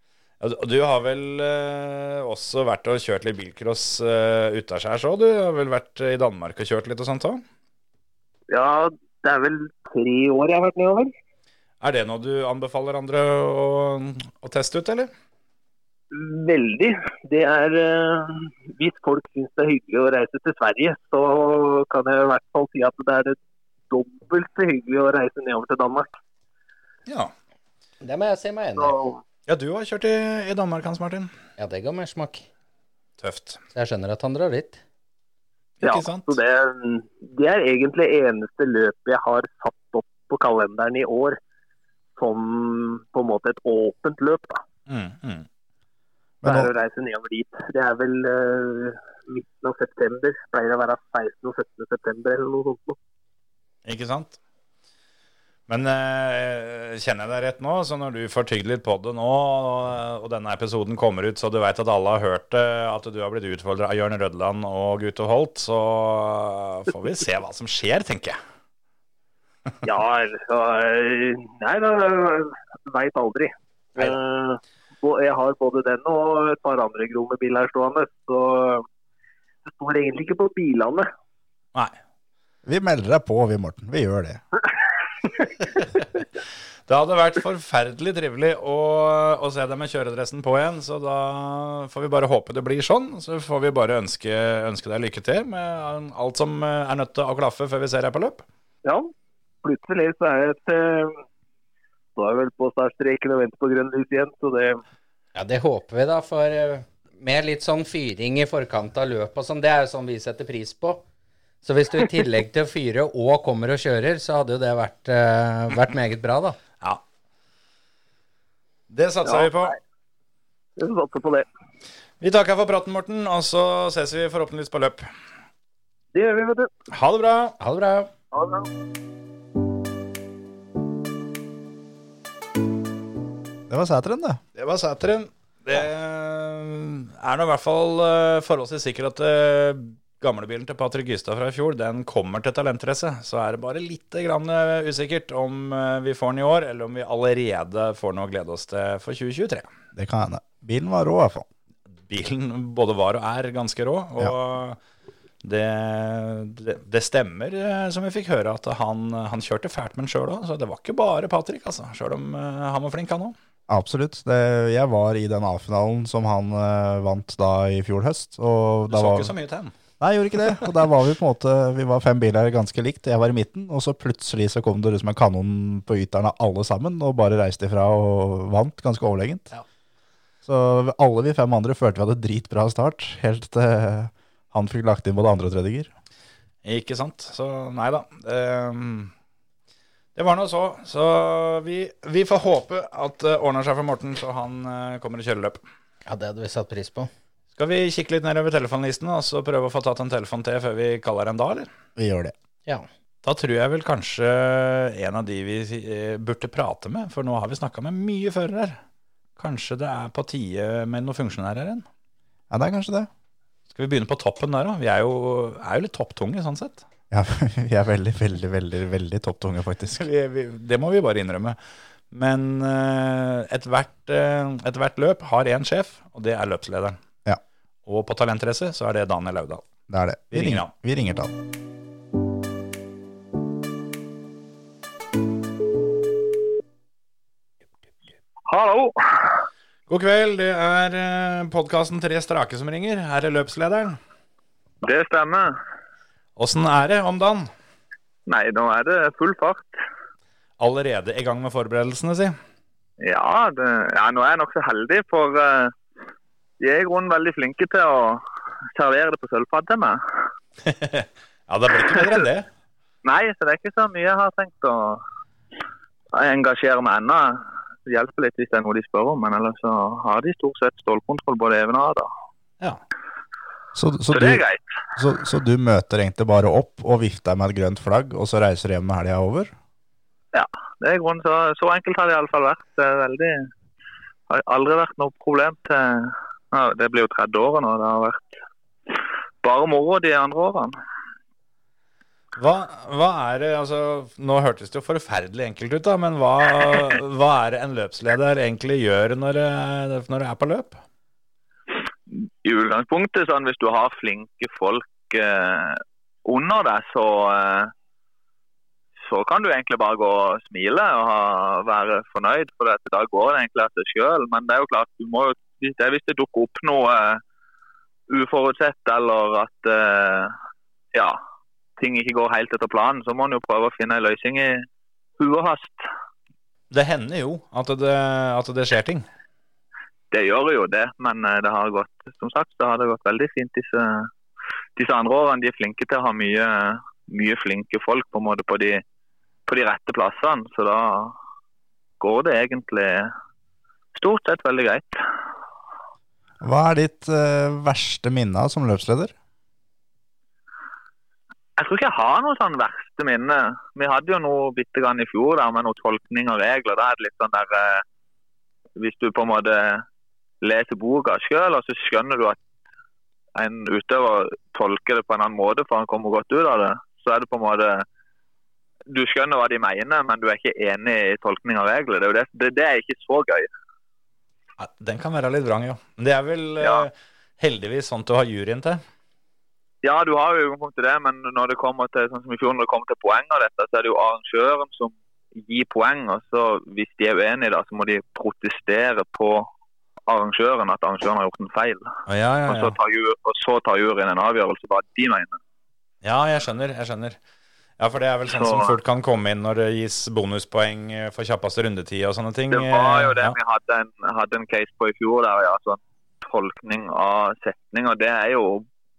Du har vel eh, også vært og kjørt litt bilcross uh, utaskjærs òg? Du har vel vært i Danmark og kjørt litt og sånt òg? ja, det er vel tre år jeg har vært nedover. Er det noe du anbefaler andre å, å teste ut, eller? Veldig. Det er eh, Hvis folk syns det er hyggelig å reise til Sverige, så kan jeg i hvert fall si at det er dobbelt så hyggelig å reise nedover til Danmark. Ja. Det må jeg si meg enig i. Ja, du har kjørt i, i Danmark, Hans Martin. Ja, det ga mersmak. Tøft. Så jeg skjønner at han drar dit. ja, Ikke sant? så det, det er egentlig eneste løp jeg har satt opp på kalenderen i år som på en måte et åpent løp. da. Mm, mm. Det er å reise nedover dit. Det er vel uh, midten av september. Pleier å være 16. og 17. september eller noe sånt. Ikke sant? Men eh, kjenner jeg deg rett nå, så når du får tygd litt på det nå, og, og denne episoden kommer ut, så du veit at alle har hørt det, at du har blitt utfordra av Jørn Rødland og Gute Holt, så får vi se hva som skjer, tenker jeg. Ja, altså eh, Nei, da veit aldri. Nei. og jeg har både den og et par andre gromebiler stående, så det står egentlig ikke på bilene. Nei. vi melder deg på, vi, Morten. Vi gjør det. Det hadde vært forferdelig trivelig å, å se deg med kjøredressen på igjen, så da får vi bare håpe det blir sånn. Så får vi bare ønske, ønske deg lykke til med alt som er nødt til å klaffe før vi ser deg på løp. Ja, plutselig så er det et eh, Nå er vi vel på startstreken og venter på grønn lys igjen, så det Ja, det håper vi, da. For eh, med litt sånn fyring i forkant av løpet og sånn, det er jo sånn vi setter pris på. Så hvis du i tillegg til å fyre og kommer og kjører, så hadde jo det vært, uh, vært meget bra, da. Ja. Det satser Ja, vi på. Vi satser på det. Vi takker for praten, Morten, og så ses vi forhåpentligvis på løp. Det gjør vi, vet du. Ha det bra. Ha det bra. Ha det bra. Det var Sæteren, det. Det var Sæteren. Det er nå i hvert fall eh, forholdsvis sikkert at eh, gamlebilen til Patrick Gystad fra i fjor, den kommer til talentrace. Så er det bare litt grann eh, usikkert om eh, vi får den i år, eller om vi allerede får noe å glede oss til for 2023. Det kan hende. Bilen var rå, i hvert fall. Bilen både var og er ganske rå, og det, det, det stemmer, eh, som vi fikk høre, at han, han kjørte fælt med den sjøl òg. Så det var ikke bare Patrick, altså. Sjøl om eh, han var flink, han òg. Absolutt. Det, jeg var i den A-finalen som han uh, vant da i fjor høst. Og Du så var, ikke så mye til han. Nei, jeg gjorde ikke det. Og der var vi på en måte Vi var fem biler ganske likt. Jeg var i midten, og så plutselig så kom det liksom en kanon på yteren av alle sammen, og bare reiste ifra og vant ganske overlegent. Ja. Så alle vi fem andre følte vi hadde dritbra start, helt til han fikk lagt inn både andre og tredje gir. Ikke sant. Så nei da. Det, Det var nå så. Så vi, vi får håpe at det ordner seg for Morten, så han eh, kommer og kjører løp. Ja, det hadde vi satt pris på. Skal vi kikke litt nedover telefonlisten og så prøve å få tatt en telefon til før vi kaller en da, eller? Vi gjør det. Ja. Da tror jeg vel kanskje en av de vi eh, burde prate med, for nå har vi snakka med mye førere. Kanskje det er på tide med noen funksjonærer igjen? Ja, det er kanskje det. Skal vi begynne på toppen der da? Vi er jo, er jo litt topptunge sånn sett. Ja, vi er veldig, veldig, veldig veldig topptunge, faktisk. Vi, vi, det må vi bare innrømme. Men uh, ethvert uh, et hvert løp har én sjef, og det er løpslederen. Ja. Og på Talentrace så er det Daniel Laudal. Det er det. Vi ringer han. Vi ringer til han. Hallo. God kveld, det er uh, podkasten Tre strake som ringer. Her er løpslederen. Det stemmer. Åssen er det om dagen? Nei, nå er det full fart. Allerede i gang med forberedelsene, si. Ja, det, ja nå er jeg nokså heldig, for uh, de er i grunnen veldig flinke til å servere det på sølvfat til meg. ja, det blir ikke bedre enn det. Nei, så det er ikke så mye jeg har tenkt å engasjere meg ennå. Det hjelper litt hvis det er noe de spør om, men ellers så har de stort sett stålkontroll både Even og Ada. Ja. Så, så, Så du, det er greit. så, så du møter egentlig bare opp og vifter med et grønt flagg, og så reiser du hjem når helga er over? Det er grunnen så, så enkelt har det iallfall vært. Det er veldig har aldri vært noe problem til ja, Det blir jo 30 år nå. Det har vært bare moro de andre årene. Hva, hva er det, altså Nå hørtes det jo forferdelig enkelt ut, da, men hva, hva er det en løpsleder egentlig gjør når det, når det er på løp? I utgangspunktet, sånn, hvis du har flinke folk eh, under deg, så, eh, så kan du egentlig bare gå og smile og ha, være fornøyd. For dette, da går det egentlig av seg sjøl. Men det er jo klart, du må jo, hvis det, dukker opp noe eh, uforutsett eller at eh, ja, ting ikke går helt etter planen, så må man jo prøve å finne en løsning i huet hast. Det hender jo at det, at det skjer ting. Det gjør jo det, men eh, det har gått som sagt, det har det gått veldig fint disse, disse andre årene. De er flinke til å ha mye, mye flinke folk på, på, de, på de rette plassene. Så da går det egentlig stort sett veldig greit. Hva er ditt uh, verste minne som løpsleder? Jeg tror ikke jeg har noe sånn verste minne. Vi hadde jo noe bitte grann i fjor der med noe tolkning og regler. Da er det litt sånn der uh, Hvis du på en måte leser boka sjøl, og så skjønner du at en utøver tolker det på en annen måte for han kommer godt ut av det, så er det på en måte Du skjønner hva de mener, men du er ikke enig i tolkning av regler. Det det, det, er ikke så gøy. Ja, Den kan være litt vrang, ja. Men det er vel Ja. eh, heldigvis sånn du har juryen til. Ja, du har jo utgangspunkt til det, men når det kommer til sånn som i fjor, når det kommer til poeng av dette, så er det jo arrangøren som gir poeng. og så Hvis de er uenige, da, så må de protestere på arrangøren at arrangøren har gjort en feil. Ja, ja, Og så tar, ju, og så tar juryen en avgjørelse hva de mener. ja, jeg skjønner. Jeg skjønner. Ja, for det er vel sånn Så- som fort kan komme inn når det gis bonuspoeng eh, for kjappeste rundetid og sånne ting. Det var jo eh, det ja. vi hadde en, hadde en case på i fjor, der ja, sånn tolkning av setninger. Det er jo